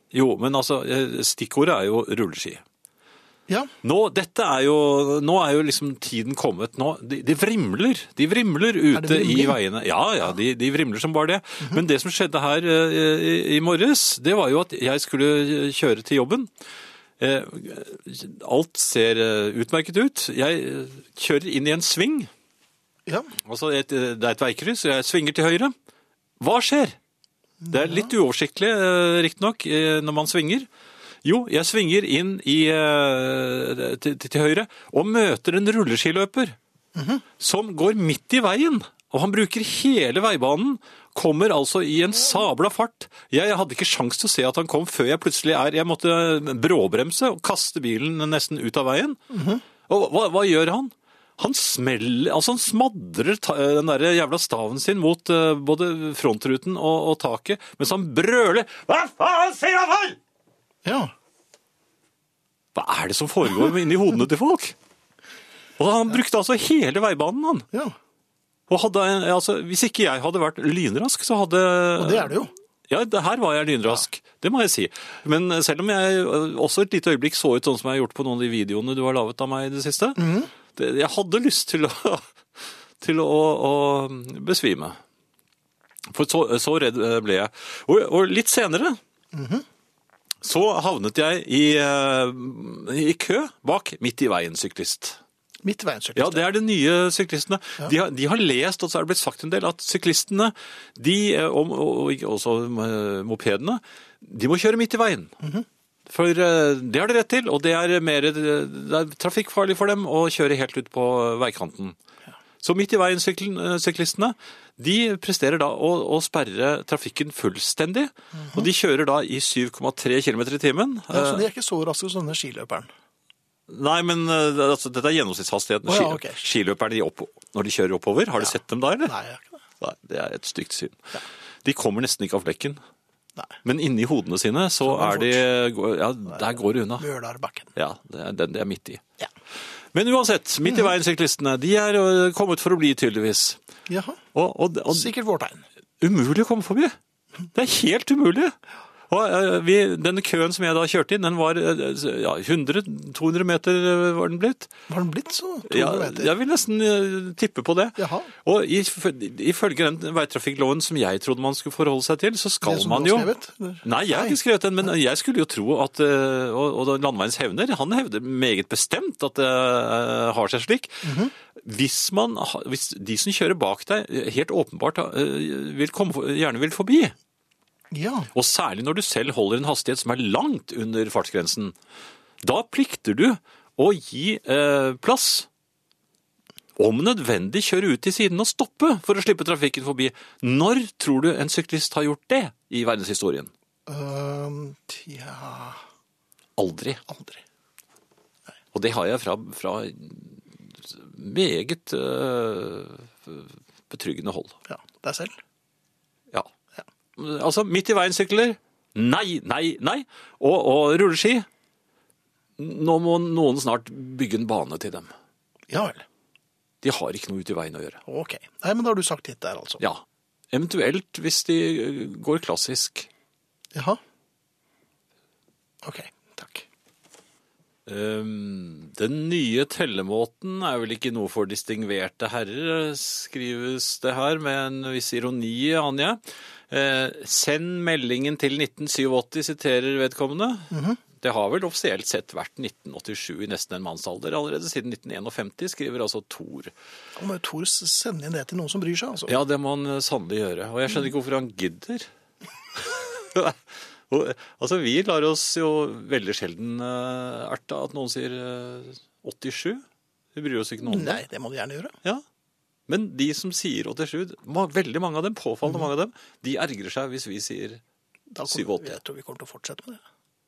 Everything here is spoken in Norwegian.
Jo, men altså, eh, stikkordet er jo rulleski. Ja. Nå, dette er jo, nå er jo liksom tiden kommet. Nå, de, de vrimler de vrimler ute i vrimling? veiene. Ja, ja, de, de vrimler som bare det. Men det som skjedde her eh, i, i morges, det var jo at jeg skulle kjøre til jobben. Eh, Alt ser eh, utmerket ut. Jeg eh, kjører inn i en sving. ja. Altså, et, det er et veikryss, og jeg svinger til høyre. Hva skjer? Det er litt uoversiktlig, eh, riktignok, eh, når man svinger. Jo, jeg svinger inn i, eh, til, til, til høyre og møter en rulleskiløper som går midt i veien. Og han bruker hele veibanen, kommer altså i en sabla fart. Jeg, jeg hadde ikke sjans til å se at han kom før jeg plutselig er Jeg måtte bråbremse og kaste bilen nesten ut av veien. Og hva, hva gjør han? Han smeller, altså han smadrer ta- den der jævla staven sin mot eh, både frontruten og, og taket, mens han brøler Hva faen sier han for?! ja. Hva er det som foregår inni hodene til folk? Og han brukte altså hele veibanen, han. ja. Og hadde, en- altså, hvis ikke jeg hadde vært lynrask, så hadde Og det er det jo. Ja, det, her var jeg lynrask. Det må jeg si. Men selv om jeg ø, også et lite øyeblikk så ut sånn som jeg har gjort på noen av de videoene du har laget av meg i det siste, Mhm. det, jeg hadde lyst til å, til å, å besvime. For så, så redd ø, ble jeg. Og, og litt senere Mhm. så havnet jeg i, ø, i kø bak midt i veien syklist. Midt i veien, syklist. Ja, det er de nye syklistene. De, har, de har lest, og så er det blitt sagt en del, at syklistene, de, eh, og, og, og også eh, mopedene, de må kjøre midt i veien. Mhm. For eh, det har de rett til, og det er, mer, eh, det er trafikkfarlig for dem å kjøre helt ut på veikanten. Så midt i veien syklen, eh, syklistene, de presterer da å, å sperre trafikken fullstendig, og de kjører da i 7,3 km i timen. Mhm. eh, Ja, så de er ikke så raske som denne skiløperen. Nei, men eh, altså, dette er gjennomsnittshastigheten. Å ja, Ski- ok. Skiløperne de opp, når de kjører oppover, har du sett dem da, eller? Nei, jeg er ikke det. Nei, det er et stygt syn. De kommer nesten ikke av flekken. Nei. Men inni hodene sine så går er de Ja, der går det unna. Mølarbakken. Ja, det er den de er midt i. Ja. Men uansett, midt Mhm. i veien syklistene. De er eh, kommet for å bli, tydeligvis. Jaha. Og, og, og Sikkert vårtegn. umulig å komme forbi. Det er helt umulig. Og eh, vi, denne køen som jeg da kjørte inn, den var eh, ja, 100-200 meter eh, var den blitt. Var den blitt så? 200 Ja, meter? jeg vil nesten eh, tippe på det. Jaha. Og if- ifølge den veitrafikkloven som jeg trodde man skulle forholde seg til, så skal Det som man du jo har skrevet? Nei, jeg har ikke skrevet den, men jeg skulle jo tro at eh, Og, og da landeveiens hevner, han hevder meget bestemt at det eh, har seg slik. Mhm. Hvis man ha- Hvis de som kjører bak deg, eh, helt åpenbart eh, vil komme, for- gjerne vil forbi, Ja. og særlig når du selv holder en hastighet som er langt under fartsgrensen. Da plikter du å gi eh, plass. Om nødvendig kjøre ut til siden og stoppe for å slippe trafikken forbi. Når tror du en syklist har gjort det i verdenshistorien? Øhm, Ehm, tja Aldri. Aldri. Og det har jeg fra, fra meget eh, betryggende hold. Ja, deg selv. Ja. Altså, midt i veien sykler. Nei, nei, nei. Og, og rulleski. Nå må noen snart bygge en bane til dem. Ja vel. De har ikke noe ute i veien å gjøre. Ok. Nei, men da har du sagt ditt der, altså. Ja. Eventuelt hvis de ø, går klassisk. Jaha. Ok, takk. Ehm, Den nye tellemåten er vel ikke noe for distingverte herrer, skrives det her med en viss ironi, aner jeg. Eh, Send meldingen til 1987, siterer vedkommende. Det har vel offisielt sett vært 1987 i nesten en mannsalder allerede, siden 1951, skriver altså Thor. Da må jo Tor sende inn det til noen som bryr seg, altså. Ja, det må han eh, sannelig gjøre. Og jeg skjønner ikke hvorfor han gidder. Og, eh, altså, vi lar oss jo veldig sjelden uh, erte at noen sier eh, 87. Vi bryr oss ikke noe om det. Nei, det må du gjerne gjøre. Ja. Men de som sier 87, ma- veldig mange av dem, påfallende mange av dem, de ergrer seg hvis vi sier Da kommer- 87. Jeg tror vi kommer til å fortsette med det.